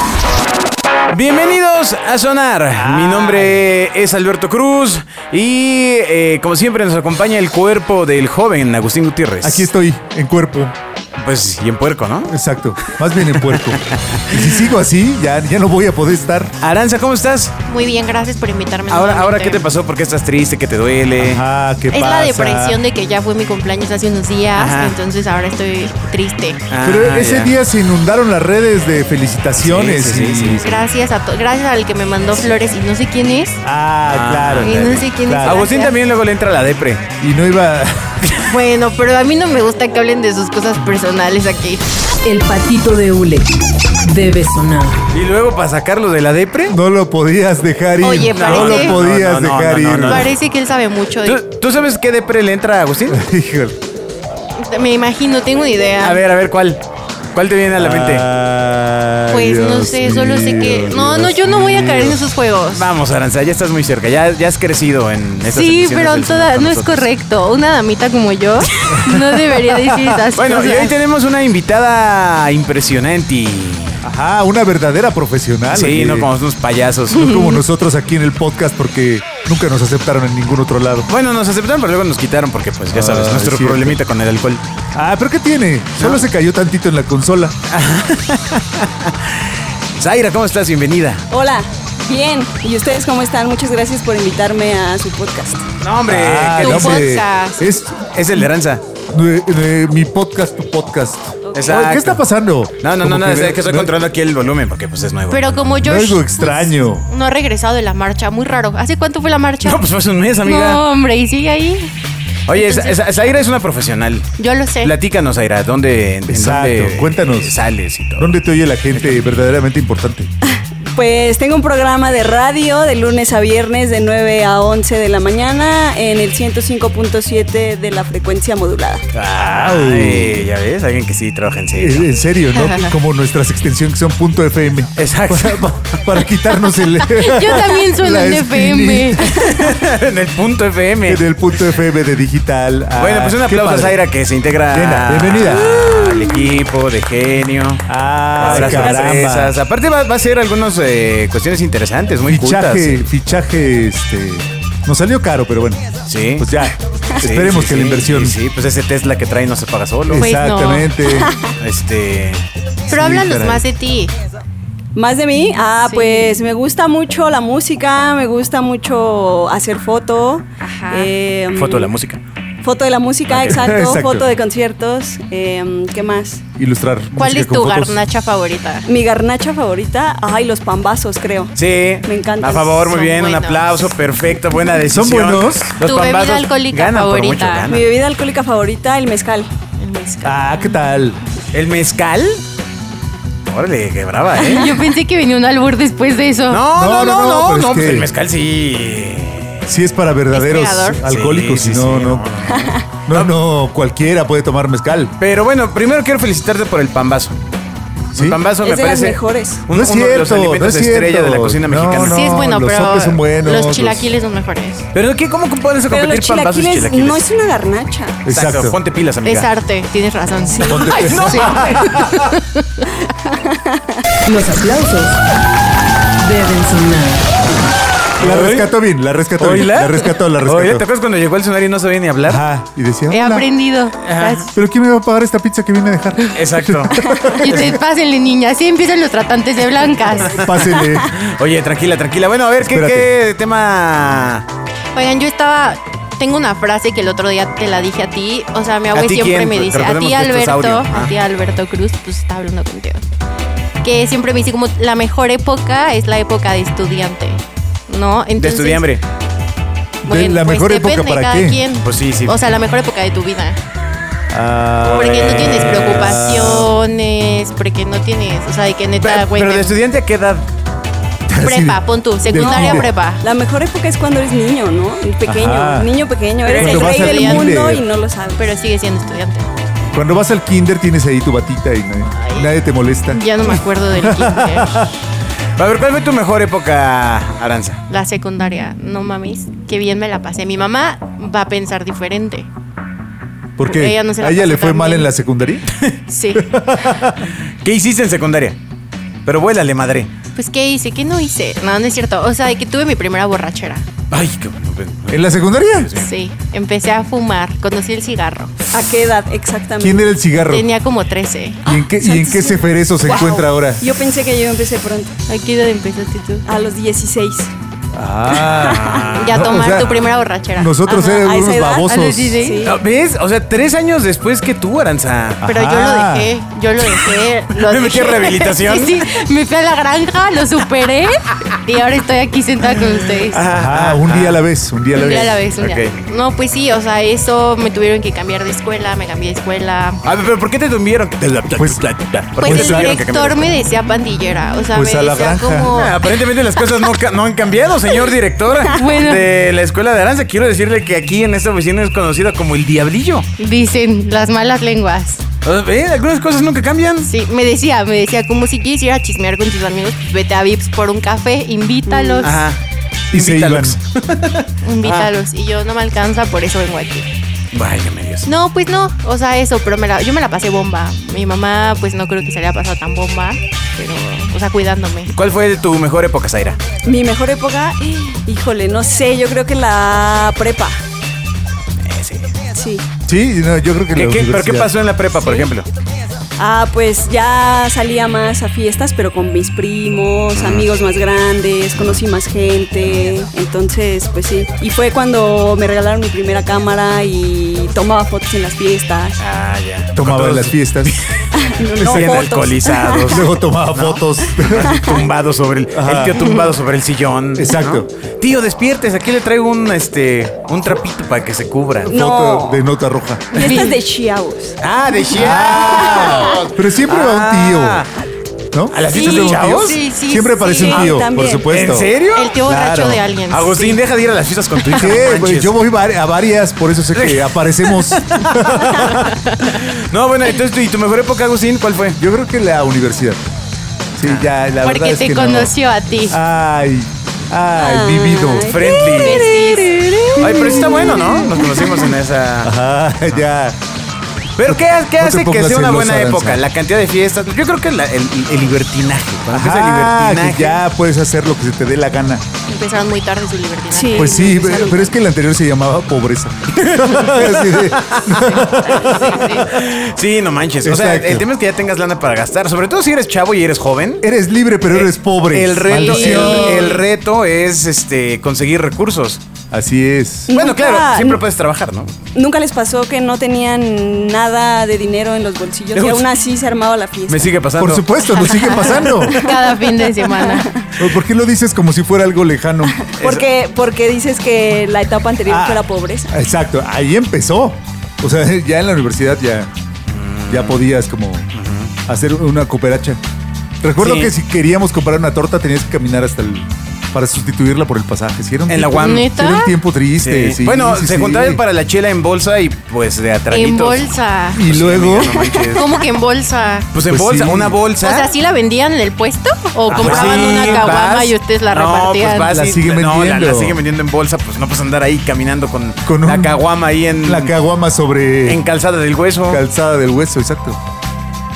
Bienvenidos a Sonar. Mi nombre es Alberto Cruz y eh, como siempre nos acompaña el cuerpo del joven Agustín Gutiérrez. Aquí estoy, en cuerpo. Pues y en puerco, ¿no? Exacto. Más bien en puerco. Y si sigo así, ya, ya no voy a poder estar. Aranza, ¿cómo estás? Muy bien, gracias por invitarme. Ahora, ahora nuevamente. ¿qué te pasó? ¿Por qué estás triste? ¿Qué te duele? Ajá, Ah, ¿qué Es pasa? la depresión de que ya fue mi cumpleaños hace unos días, Ajá. entonces ahora estoy triste. Ah, Pero ese ya. día se inundaron las redes de felicitaciones. Sí, sí, y- sí, sí, sí. Gracias a to- gracias al que me mandó flores y no sé quién es. Ah, claro. Y no sé quién es. Claro. Agustín también luego le entra la depre. Y no iba. Bueno, pero a mí no me gusta que hablen de sus cosas personales aquí. El patito de Ule debe sonar. Y luego para sacarlo de la depre. No lo podías dejar ir. Oye, No lo parece- podías No, no, no, dejar no, ir. no, Parece que él sabe mucho. de- ¿Tú, tú sabes qué depre le entra a Agustín? Híjole. me imagino, tengo una idea. A ver, a ver, ¿cuál? ¿Cuál te viene a la mente? Ah. Ay, pues no Dios sé, solo sé mío, que. No, Dios no, yo no voy a caer en mío. esos juegos. Vamos, Aranza, ya estás muy cerca. Ya, ya has crecido en estas Sí, emisiones pero del toda, Sonar con no es nosotros. correcto. Una damita como yo no debería decir esas Bueno, y cosas. hoy tenemos una invitada impresionante. Ajá, una verdadera profesional. Sí, oye. no como unos payasos. No como nosotros aquí en el podcast porque nunca nos aceptaron en ningún otro lado. Bueno, nos aceptaron, pero luego nos quitaron porque, pues, ya sabes, Ah, nuestro es cierto. problemita con el alcohol. Ah, pero ¿qué tiene? Solo se cayó tantito en la consola. Ah, Zaira, ¿cómo estás? Bienvenida. Hola, bien. ¿Y ustedes cómo están? Muchas gracias por invitarme a su podcast. No, hombre, Ah, ¿qué tu no, dices? hombre. podcast. Es es el de Aranza. eh, eh, mi podcast, tu podcast. Exacto. Oye, ¿Qué está pasando? No, no, Como no, no, es que estoy no- controlando aquí el volumen porque, pues, es nuevo. Pero como yo. No algo extraño. no ha regresado de la marcha, muy raro. ¿Hace cuánto fue la marcha? No, pues fue hace un mes, amiga. No, hombre, y sigue ahí. Oye, Za- Za- Zaira es una profesional. Yo lo sé. Platícanos, Zaira, ¿dónde, en Exacto, dónde cuéntanos. sales y todo? ¿Dónde te oye la gente verdaderamente importante? Pues tengo un programa de radio de lunes a viernes de 9 a 11 de la mañana en el 105.7 de la frecuencia modulada. Ay, ya ves, alguien que sí trabaja en Eh, serio. En serio, ¿no? Como nuestras extensiones que son punto .fm. Exacto. Para, para- para quitarnos el... Yo también sueno la en FM. espinita en el punto FM. En el punto .fm de digital. Ah, bueno, pues un qué aplauso a padre. Zaira que se integra Venga, bienvenida. al equipo de genio. Ah, Habrá caramba. sorpresas. Aparte va, va a ser algunas eh, cuestiones interesantes, muy fichaje, cultas. fichaje, este. Nos salió caro, pero bueno. Sí. Pues ya. Sí, Esperemos sí, que la sí, inversión. Sí, sí, pues ese Tesla que trae no se paga solo. Pues no. Exactamente. Este. Pero Sí, háblanos caray. más de ti. ¿Más de mí? Ah, Sí. pues me gusta mucho la música, me gusta mucho hacer foto. Ajá. Em, Foto de la música. Foto de la música, Ok. exacto, Exacto. Foto de conciertos. Em, ¿Qué más? Ilustrar. ¿Cuál música es con tu fotos. garnacha favorita? Mi garnacha favorita, ay, los pambazos, creo. Sí. Me encantan. A favor, muy Son bien. Un buenos. aplauso, perfecto, buena decisión. buenos? Tu bebida pambazos alcohólica ganan por favorita. mucho, ganan. Mi bebida alcohólica favorita, el mezcal. El mezcal. Ah, ¿qué tal? ¿El mezcal? Órale, qué brava, ¿eh? Yo pensé que venía un albur después de eso. No, no, no, No, no, no, no, no, pero es pues que- el mezcal sí. Si es para verdaderos Inspirador. alcohólicos, Sí, si sí, no, sí, no. No, no, cualquiera puede tomar mezcal. Pero bueno, primero quiero felicitarte por el pambazo. ¿Sí? El pambazo Es me de las parece. mejores. un- No es uno de los cierto, alimentos no es estrella cierto. de la cocina No, mexicana. no. sí, es bueno, los pero. sopes son buenos, Los los- chilaquiles son mejores. Pero ¿qué, ¿cómo puedes Pero los competir pambazos y chilaquiles, chilaquiles? no es una garnacha. Exacto. Exacto. ponte pilas, amiga. Es arte, tienes razón. Sí. Ay, no, Los aplausos deben sonar. La rescató bien, la rescató bien. ¿Oíla? La rescató, la Oíla, ¿te rescató. acuerdas cuando llegó el sonar y no sabía ni hablar? Ajá, y decía. He "Hola, aprendido. Gracias. ¿Pero quién me va a pagar esta pizza que vine a dejar? Exacto. Y ustedes pásenle, niña. Así empiezan los tratantes de blancas. Pásele. Oye, tranquila, tranquila. Bueno, a ver, ¿qué, Espérate. qué tema? Oigan, yo estaba. Tengo una frase que el otro día te la dije a ti. O sea, mi ¿A abue ti siempre quién? me dice, a Recordemos ti que esto es Alberto, audio. Ah. a ti Alberto Cruz, pues está hablando contigo. Que siempre me dice como la mejor época es la época de estudiante. ¿No? Entonces, pues, De estudiambre. De la mejor época, depende ¿para cada qué? quien. Pues sí, sí. O sea, la mejor época de tu vida. Ah, Porque no tienes preocupaciones, porque no tienes, o sea, de que neta, Pero, güey, pero te- de estudiante a qué edad? prepa, pon tú, secundaria de- prepa. La mejor época es cuando eres niño, ¿no? Pequeño, Ajá. niño pequeño. Eres Cuando el vas rey al del kinder. mundo y no lo sabes. Pero sigue siendo estudiante. Cuando vas al kinder tienes ahí tu batita y nadie, nadie te molesta. Ya no me acuerdo del kinder. A ver, ¿cuál fue tu mejor época, Aranza? La secundaria, no mames, qué bien me la pasé. Mi mamá va a pensar diferente. ¿Por qué? Ella no se la ¿A ella pasó le fue tan mal bien. en la secundaria? Sí. ¿Qué hiciste en secundaria? Pero vuélale, madre. Pues, ¿qué hice? ¿Qué no hice? No, no es cierto. O sea, de que tuve mi primera borrachera. Ay, qué bueno. ¿En la secundaria? Sí. Empecé a fumar. Conocí el cigarro. ¿A qué edad exactamente? ¿Quién era el cigarro? ¿Y Tenía Ah, como 13. en qué, y en qué ceferezo se encuentra ahora? Yo pensé que yo empecé pronto, ¿A qué edad empezaste tú? a los 16. Ah. Ya No, o tomar sea, tu primera borrachera. Nosotros Ajá, éramos ¿a esa unos edad? ¿A los babosos. 16? Sí. Ah, ¿Ves? O sea, tres años después que tú, Aranza. Pero yo lo Ajá. dejé, yo lo dejé. Lo ¿Me metí a dejé. rehabilitación? Sí, sí, me fui a la granja, lo superé y ahora estoy aquí sentada con ustedes. Ah, un día a la vez, un día a la Un día a vez. la vez, un día. Ok. No, pues sí, o sea, eso me tuvieron que cambiar de escuela, me cambié de escuela. A ver, pero ¿por qué te tuvieron? Pues- Pues, qué el tuvieron que director me decía pandillera, o sea, Pues me a la decía granja. como... Ah, Aparentemente las cosas no, ca- no han cambiado, señor director Bueno. de la Escuela de Aranza. Quiero decirle que aquí en esta oficina es conocida como el Diablillo. Dicen las malas lenguas. Ah, ¿eh? Algunas cosas nunca cambian. Sí, me decía, me decía, como si quieres ir a chismear con tus amigos, pues vete a Vips por un café, invítalos, Mm, Ajá. Y se iban. Invítalos. invítalos. Y yo no me alcanza, por eso vengo aquí. Válgame Dios. No, pues no, o sea, eso, pero me la- yo me la pasé bomba. Mi mamá, pues no creo que se le haya pasado tan bomba, pero, o sea, cuidándome. ¿Cuál fue tu mejor época, Zaira? Mi mejor época, híjole, no sé, yo creo que la prepa. Eh, Sí. Sí, no, yo creo ¿Qué- qué- que la ¿Pero qué universidad. pasó en la prepa, por ejemplo? Ah, pues ya salía más a fiestas, pero con mis primos, amigos más grandes, conocí más gente. Entonces, pues sí. Y fue cuando me regalaron mi primera cámara y tomaba fotos en las fiestas. Ah, ya. Tomaba en las fiestas. No, Bien fotos. alcoholizados. Luego tomaba fotos. Así tumbado sobre el, Ajá. el tío tumbado sobre el sillón. Exacto. ¿no? Tío, despiertes, aquí le traigo un este un trapito para que se cubra. No. Foto de nota roja. Fiestas de chiavos. Ah, de Chia. Pero siempre Ah. va un tío. ¿No? ¿A las fiestas de Siempre va un tío. chavos? Sí, sí, Siempre aparece sí. un tío, Ah, también. por supuesto. ¿En serio? El tío borracho Claro. de alguien. Agustín, sí. deja de ir a las fiestas con tu hija. Sí, no güey, manches. yo voy var- a varias, por eso sé que aparecemos. No, bueno, entonces, ¿y tu mejor época, Agustín? ¿Cuál fue? Yo creo que la universidad. Sí, Ah. ya, la verdad Porque es te que no. conoció a ti. Ay, ay, mi vida. Friendly. Besties. Ay, pero sí está bueno, ¿no? Nos conocimos en esa. Ajá, ya. Pero ¿qué, qué No te hace que pongas sea una buena celosa, época? Aranza. La cantidad de fiestas. Yo creo que la- el, el libertinaje. Cuando empieza Ajá, el libertinaje. que ya puedes hacer lo que se te dé la gana. Empezaron muy tarde su libertinaje. Sí. Pues sí, pues, pero es que el anterior se llamaba pobreza. Así de- Sí, no manches. O sea, Exacto. el tema es que ya tengas lana para gastar. Sobre todo si eres chavo y eres joven. eres libre, pero eres pobre. El reto, el, Maldición. el reto es este conseguir recursos. Así es. Nunca- Bueno, claro, siempre puedes trabajar, ¿no? Nunca les pasó que no tenían nada de dinero en los bolsillos y Ups. aún así se armaba la fiesta. Me sigue pasando. Por supuesto, nos sigue pasando. Cada fin de semana. ¿Por qué lo dices como si fuera algo lejano? Porque, porque dices que la etapa anterior Ah. fuera pobreza. Exacto, ahí empezó. O sea, ya en la universidad ya, Mm. ya podías como hacer una cooperacha. Recuerdo Sí. que si queríamos comprar una torta tenías que caminar hasta el... para sustituirla por el pasaje. Si era un En la tiempo- UAM. sí era un tiempo triste. Sí. sí, bueno, sí, se sí. juntaban para la chela en bolsa y pues de atraguitos. En bolsa. Y luego... No manches. ¿Cómo que en bolsa? Pues en Pues bolsa, sí. una bolsa. O sea, ¿sí la vendían en el puesto? ¿O Ah, compraban pues sí, una caguama vas. y ustedes la No, repartían? pues vas La y- siguen no, la, la vendiendo. siguen vendiendo en bolsa, pues no puedes andar ahí caminando con, Con la un- caguama ahí en, La caguama sobre en calzada del hueso. calzada del hueso, exacto.